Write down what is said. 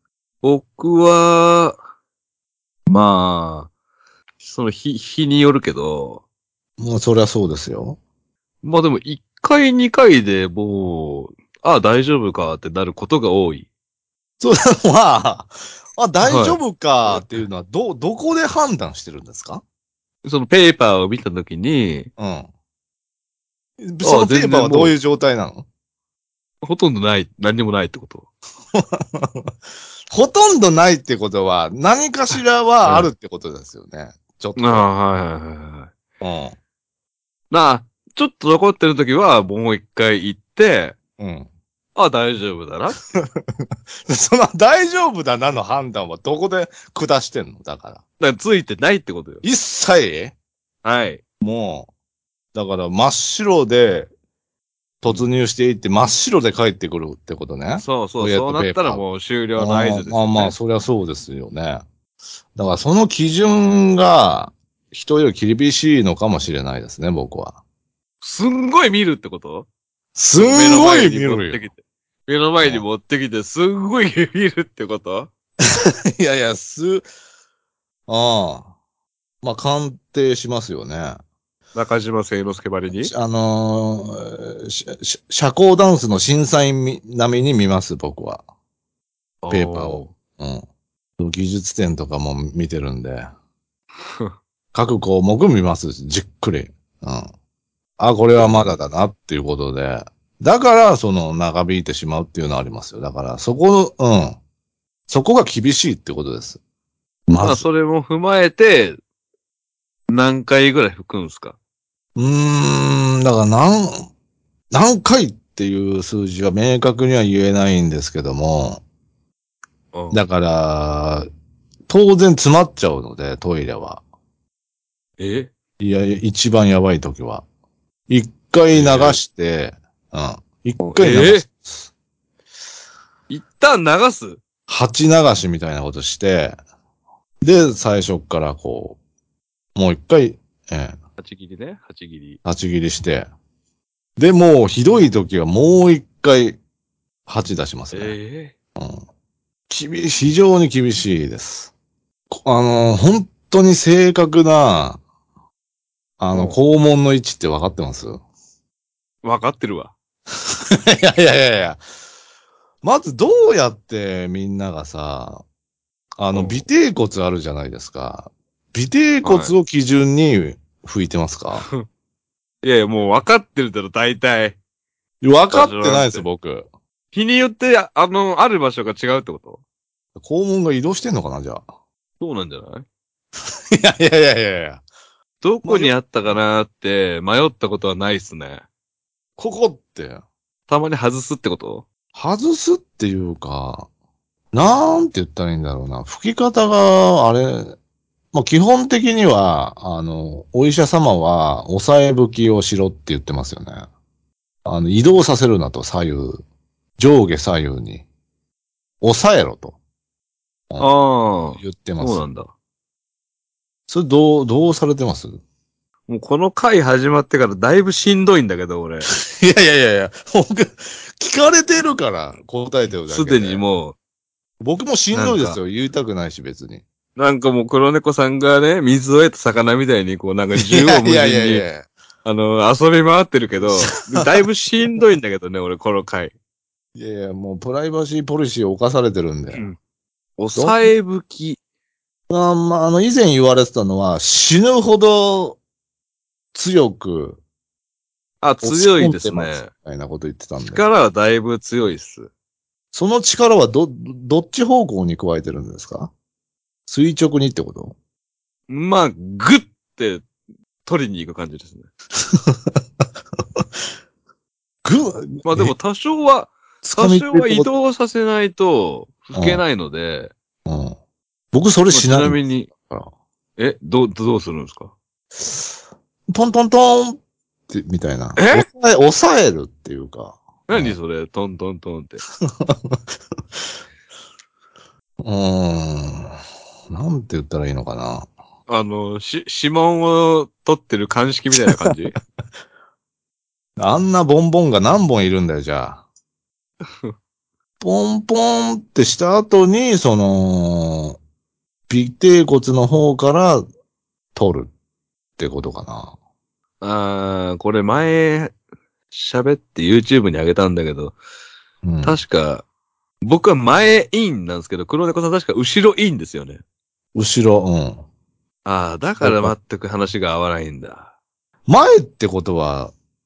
僕は、まあ、その日、日によるけど、もうそりゃそうですよ。まあでも1回2回でもう、ああ大丈夫かってなることが多い。そうだ、まあ、あ、大丈夫かっていうのは、ど、どこで判断してるんですかそのペーパーを見たときに、うん。そのペーパーはどういう状態なのほとんどない、何にもないってこと。ほとんどないってことは、何かしらはあるってことですよね。ちょっと。ああ、はいはいはいはい。うん。なあ、ちょっと残ってるときはもう一回行って、うん。ああ大丈夫だな。その大丈夫だなの判断はどこで下してんのだから。だからついてないってことよ。一切はい。もう、だから真っ白で突入していって真っ白で帰ってくるってことね。そうそう、トイレッそトうなったペーパらーもう終了の合図です、ね。あーまあまあ、そりゃそうですよね。だからその基準が人より厳しいのかもしれないですね、僕は。すんごい見るってことすんごい見目の前に持ってるよ。きて。目の前に持ってきて、すんごい見るってこといやいや、す、ああ。まあ、鑑定しますよね。中島聖之介ばりにあのーしし社交ダンスの審査員み並みに見ます、僕は。ペーパーを。うん。技術点とかも見てるんで。各項目見ますし、じっくり。うん。あ、これはまだだなっていうことで。だから、その、長引いてしまうっていうのはありますよ。だから、そこの、うん。そこが厳しいってことです。ままあ、ず。それも踏まえて、何回ぐらい吹くんすかうーん、だから、何、何回っていう数字は明確には言えないんですけども、うんだから、当然詰まっちゃうので、トイレは。えいや、一番やばい時は。一回流して、うん。一回流し、一旦流す鉢流しみたいなことして、で、最初っからこう、もう一回、ええ、八切りね、八切り。立ち切りして、で、もうひどい時はもう一回、鉢出しますね。ええ厳しい、非常に厳しいです。こあの、本当に正確な、あうの、ん肛門の位置って分かってますわかってるわ。いやいやいやいや。まずどうやってみんながさ、あうの、ん尾低骨あるじゃないですか。尾低骨を基準に拭いてますか、いやいや、もうわかってるだろ、大体。分かって ないです、僕。日によって、ああの、ある場所が違うってこと肛門が移動してんのかな、じゃあ。そうなんじゃないいやいやいやいやいや。どこにあったかなーって迷ったことはないっすね。ここって、たまに外すってこと外すっていうか、なんて言ったらいいんだろうな。吹き方が、あれ、まあ、基本的には、あの、お医者様は、押さえ吹きをしろって言ってますよね。あの、移動させるなと、左右。上下左右に。押さえろとあ言ってあ、ます。そうそなんだ。れ、どう、どうされてますいもうこの回始まってからだいぶしんどいんだけど、俺。すやいやいやいや、僕、聞かれてるから、答えてるだけでにもう。僕もしんどいでなんすよ。言いたくないし、別に。う、なんかもう黒猫さんがね、水を得た魚みたいに、こう なんかい縦や横無いやいやい尽に、や。あの、遊び回ってるけど、だいぶしんどいんだけどね、俺、この 回。いやいや、もうプライバシーポリシーを犯されてるんで。うん押さえ吹き。あまあ、あの、以前言われてたのは、死ぬほど強く、あ、強いですね押し込ん。ますみたいなこと言ってたんで。力はだいぶ強いっす。その力はど、どっち方向に加えてるんですか垂直にってことまあ、ぐって取りに行く感じですね。ぐ、まあでも多少は、多掴み少はって移こと動させないと吹けないので、うん。僕それまあしちないなみに、から。え、どう、どうするんですかトントントンって、みたいな。え抑え、抑えるっていうか。何それ、トントントンって。うーん。なんて言ったらいいのかな。あの、し、指紋を取ってる鑑識みたいな感 じあんなボンボンが何本いるんだよ、じゃあ。ポンポンってした後に、その、尾低骨の方から取るってことかな。あー、これ前、喋って YouTube に上げたんだけど、うん、確か、僕は前インなんですけど、黒猫さん確か後ろインですよね。後ろ、うん。ああ、だから全く話が合わないんだ。前ってことは、